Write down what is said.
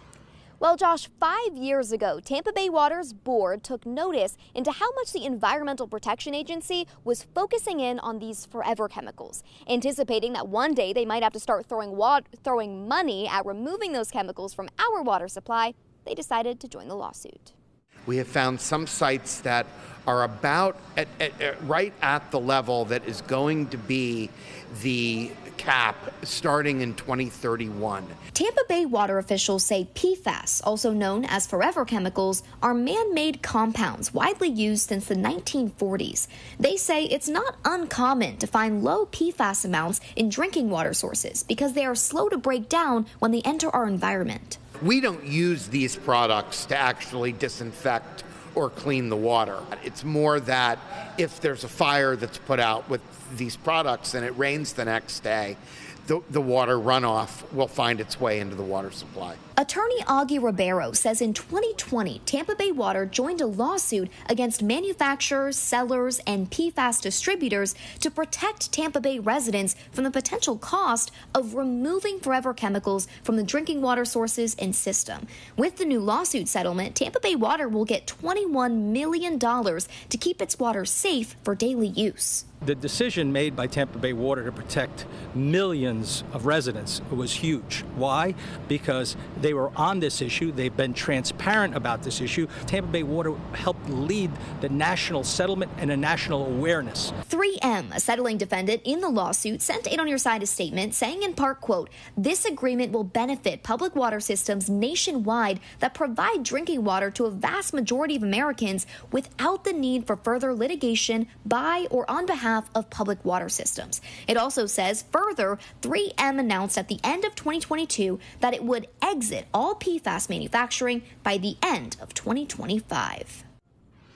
Well, Josh, five years ago, Tampa Bay Water's board took notice into how much the Environmental Protection Agency was focusing in on these forever chemicals, anticipating that one day they might have to start throwing, throwing money at removing those chemicals from our water supply. They decided to join the lawsuit. We have found some sites that are about at, at, at, right at the level that is going to be the cap starting in 2031. Tampa Bay water officials say PFAS, also known as forever chemicals, are man made compounds widely used since the 1940s. They say it's not uncommon to find low PFAS amounts in drinking water sources because they are slow to break down when they enter our environment. We don't use these products to actually disinfect or clean the water. It's more that if there's a fire that's put out with these products and it rains the next day, the, the water runoff will find its way into the water supply. Attorney Augie Ribeiro says in 2020, Tampa Bay Water joined a lawsuit against manufacturers, sellers, and PFAS distributors to protect Tampa Bay residents from the potential cost of removing forever chemicals from the drinking water sources and system. With the new lawsuit settlement, Tampa Bay Water will get $21 million to keep its water safe for daily use. The decision made by Tampa Bay Water to protect millions of residents was huge. Why? Because they were on this issue. They've been transparent about this issue. Tampa Bay Water helped lead the national settlement and a national awareness. 3M, a settling defendant in the lawsuit, sent Eight on Your Side a statement saying in part, quote, this agreement will benefit public water systems nationwide that provide drinking water to a vast majority of Americans without the need for further litigation by or on behalf of public water systems. It also says further, 3M announced at the end of 2022 that it would exit all PFAS manufacturing by the end of 2025.